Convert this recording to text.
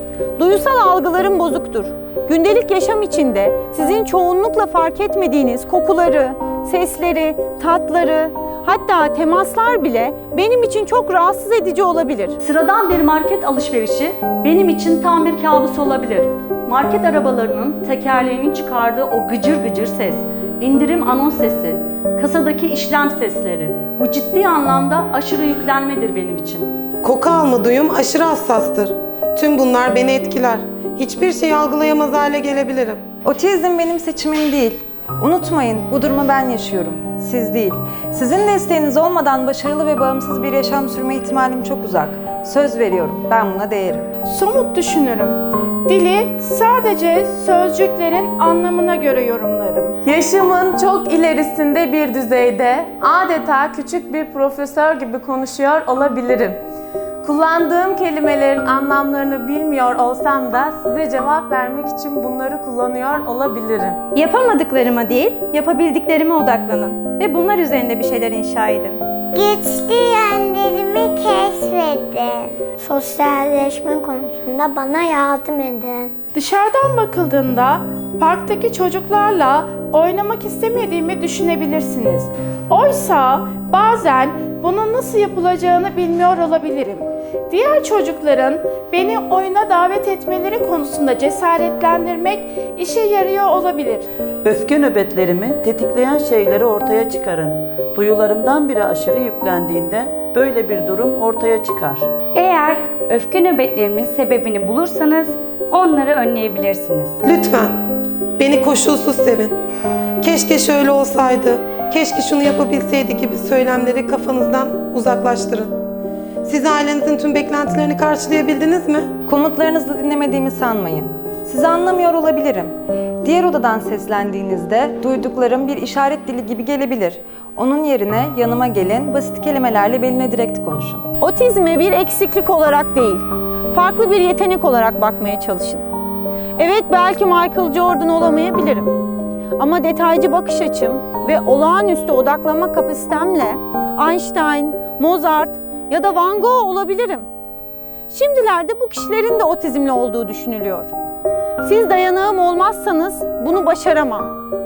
Duysal algılarım bozuktur. Gündelik yaşam içinde sizin çoğunlukla fark etmediğiniz kokuları, sesleri, tatları, hatta temaslar bile benim için çok rahatsız edici olabilir. Sıradan bir market alışverişi benim için tam bir kabus olabilir. Market arabalarının tekerleğinin çıkardığı o gıcır gıcır ses, indirim anons sesi, kasadaki işlem sesleri bu ciddi anlamda aşırı yüklenmedir benim için. Koku alma duyum aşırı hassastır. Tüm bunlar beni etkiler. Hiçbir şeyi algılayamaz hale gelebilirim. Otizm benim seçimim değil. Unutmayın, bu durumu ben yaşıyorum. Siz değil. Sizin desteğiniz olmadan başarılı ve bağımsız bir yaşam sürme ihtimalim çok uzak. Söz veriyorum, ben buna değerim. Somut düşünürüm. Dili sadece sözcüklerin anlamına göre yorumlarım. Yaşımın çok ilerisinde bir düzeyde adeta küçük bir profesör gibi konuşuyor olabilirim. Kullandığım kelimelerin anlamlarını bilmiyor olsam da size cevap vermek için bunları kullanıyor olabilirim. Yapamadıklarıma değil, yapabildiklerime odaklanın ve bunlar üzerinde bir şeyler inşa edin. Güçlü yönlerimi keşfedin. Sosyalleşme konusunda bana yardım edin. Dışarıdan bakıldığında parktaki çocuklarla oynamak istemediğimi düşünebilirsiniz. Oysa bazen bunun nasıl yapılacağını bilmiyor olabilirim. Diğer çocukların beni oyuna davet etmeleri konusunda cesaretlendirmek işe yarıyor olabilir. Öfke nöbetlerimi tetikleyen şeyleri ortaya çıkarın. Duyularımdan biri aşırı yüklendiğinde böyle bir durum ortaya çıkar. Eğer öfke nöbetlerimin sebebini bulursanız onları önleyebilirsiniz. Lütfen beni koşulsuz sevin. Keşke şöyle olsaydı, keşke şunu yapabilseydi gibi söylemleri kafanızdan uzaklaştırın. Siz ailenizin tüm beklentilerini karşılayabildiniz mi? Komutlarınızı dinlemediğimi sanmayın. Sizi anlamıyor olabilirim. Diğer odadan seslendiğinizde duyduklarım bir işaret dili gibi gelebilir. Onun yerine yanıma gelin, basit kelimelerle benimle direkt konuşun. Otizme bir eksiklik olarak değil, farklı bir yetenek olarak bakmaya çalışın. Evet belki Michael Jordan olamayabilirim. Ama detaycı bakış açım ve olağanüstü odaklanma kapasitemle Einstein, Mozart ya da Van Gogh olabilirim. Şimdilerde bu kişilerin de otizmli olduğu düşünülüyor. Siz dayanağım olmazsanız bunu başaramam.